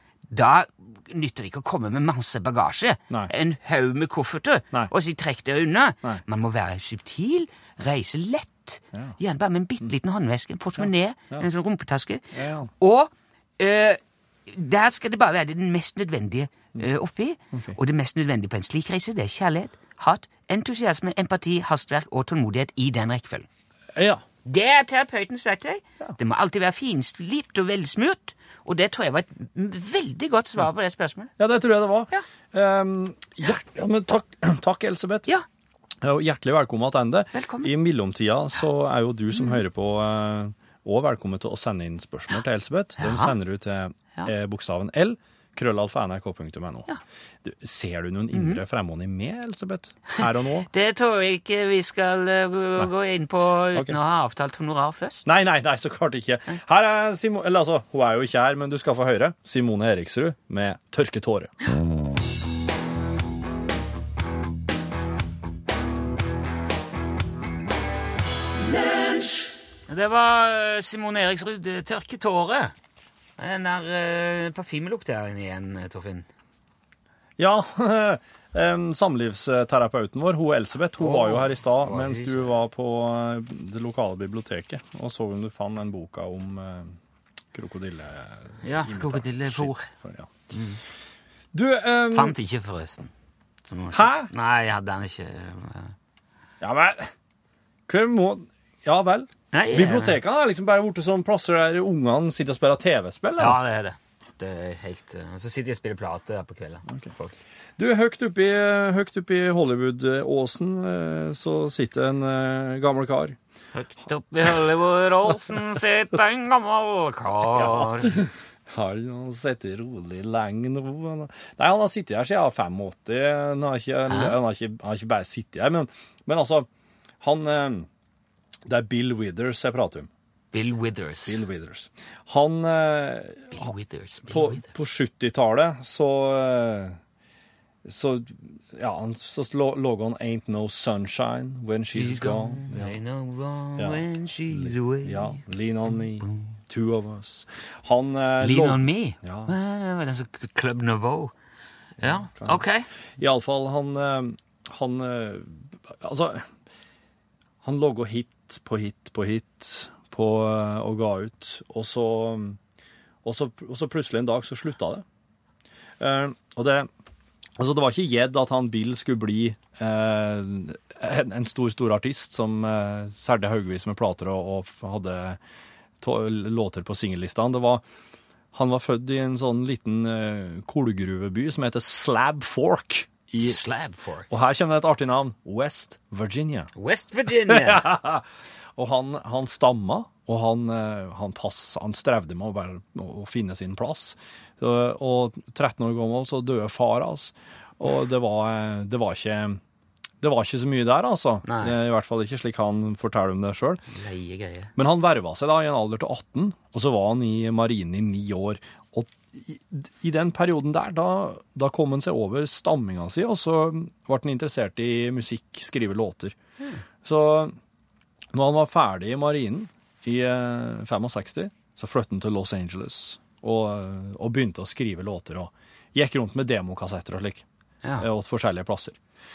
da nytter det ikke å komme med masse bagasje, Nei. en haug med kofferter, og si 'trekk dere unna'. Nei. Man må være subtil, reise lett, gjerne bare med en bitte liten håndveske, en portemonee, Ja. en sånn rumpetaske. Ja, ja. Og eh, der skal det bare være det mest nødvendige eh, oppi. Okay. Og det mest nødvendige på en slik reise, det er kjærlighet, hat, entusiasme, empati, hastverk og tålmodighet i den rekkefølgen. Ja. Det er terapeutens verktøy. Det må alltid være finslipt og velsmurt. Og det tror jeg var et veldig godt svar på det spørsmålet. ja, det tror jeg det var. Ja. Um, ja, ja, men takk, takk Elisabeth. Ja, hjertelig velkommen tilbake. I mellomtida så er jo du som hører på òg velkommen til å sende inn spørsmål til Elsebeth. De sender du til eh, bokstaven L. Krøllalfa nrk.no. Ja. Du, ser du noen indre fremmåning med Elisabeth? her og nå? det tror jeg ikke vi skal uh, gå, inn på uten okay. å ha avtalt honorar først. Nei, nei, nei, så klart ikke. Her er Simon, eller altså, Hun er jo ikke her, men du skal få høre. Simone Eriksrud med 'Tørke tårer'. Det var eh, Simone Eriksrud, eh, 'Tørke tårer'. Den der uh, parfymelukta igjen, eh, Torfinn. Ja, samlivsterapeuten vår, hun Elsebeth, hun oh, var jo her i stad mens du var på eh, det lokale biblioteket og så om du fant den boka om eh, krokodille... Ja, krokodillefòr. Ja. Mm. Du, um... Fant ikke, forresten. Hæ? Nei, jeg hadde den ikke. eh. Ja, men Hva må Ja vel. Nei, Bibliotekene er liksom bare blitt sånn plasser der ungene sitter og spiller TV-spill. Ja, det er det. Det er helt Uh, så sitter jeg og spiller plate der på kvelden. Folk. Du, høyt oppi, høyt oppi Hollywood-åsen eh, så sitter en uh, gammel kar. Høyt opp i Hollywood-åsen sitter en gammel kar. Ja. han sittet rolig lenge nå? Nei, han har sittet her siden 85. Han har ikke, han har ikke, han har ikke bare sittet her, men, men altså Han eh, Det er Bill Withers jeg prater om. Bill Withers. Bill Withers. Han eh, Bill Withers. Bill På, Withers. på 70-tallet så eh, så ja, han, så lå- han Ain't No Sunshine When She's, She's Gone. gone, ain't no wrong Ja. when she's away. Ja, Lean On Me, Two of Us. Han eh, Lean on me? Ja. Det var den som Club Nouveau. Ja, ja ok. Iallfall, han eh, Han Altså, han logga hit på hit på hit på, eh, og ga ut, og så, og så Og så plutselig en dag så slutta det. Eh, og det Altså, det var ikke gjedd at han Bill skulle bli eh, en, en stor, stor artist som eh, solgte haugevis med plater og, og hadde to, låter på singellistene. Han var født i en sånn liten uh, kullgruveby som heter Slab Fork. I, Slab Fork. og her kommer det et artig navn. West Virginia. West Virginia. Og han, han stamma, og han, eh, han, pass, han strevde med å, bare, å finne sin plass. Og 13 år gammel så døde far hans. Og det var, eh, det var ikke det var ikke så mye der, altså. Nei. I hvert fall ikke slik han forteller om det sjøl. Men han verva seg da i en alder til 18, og så var han i marinen i ni år. Og i, i den perioden der, da, da kom han seg over stamminga si, og så ble han interessert i musikk, skrive låter. Så når han var ferdig i marinen i eh, 65, så flyttet han til Los Angeles og, og begynte å skrive låter og gikk rundt med demokassetter og slik Ja. eh, åt forskjellige plasser.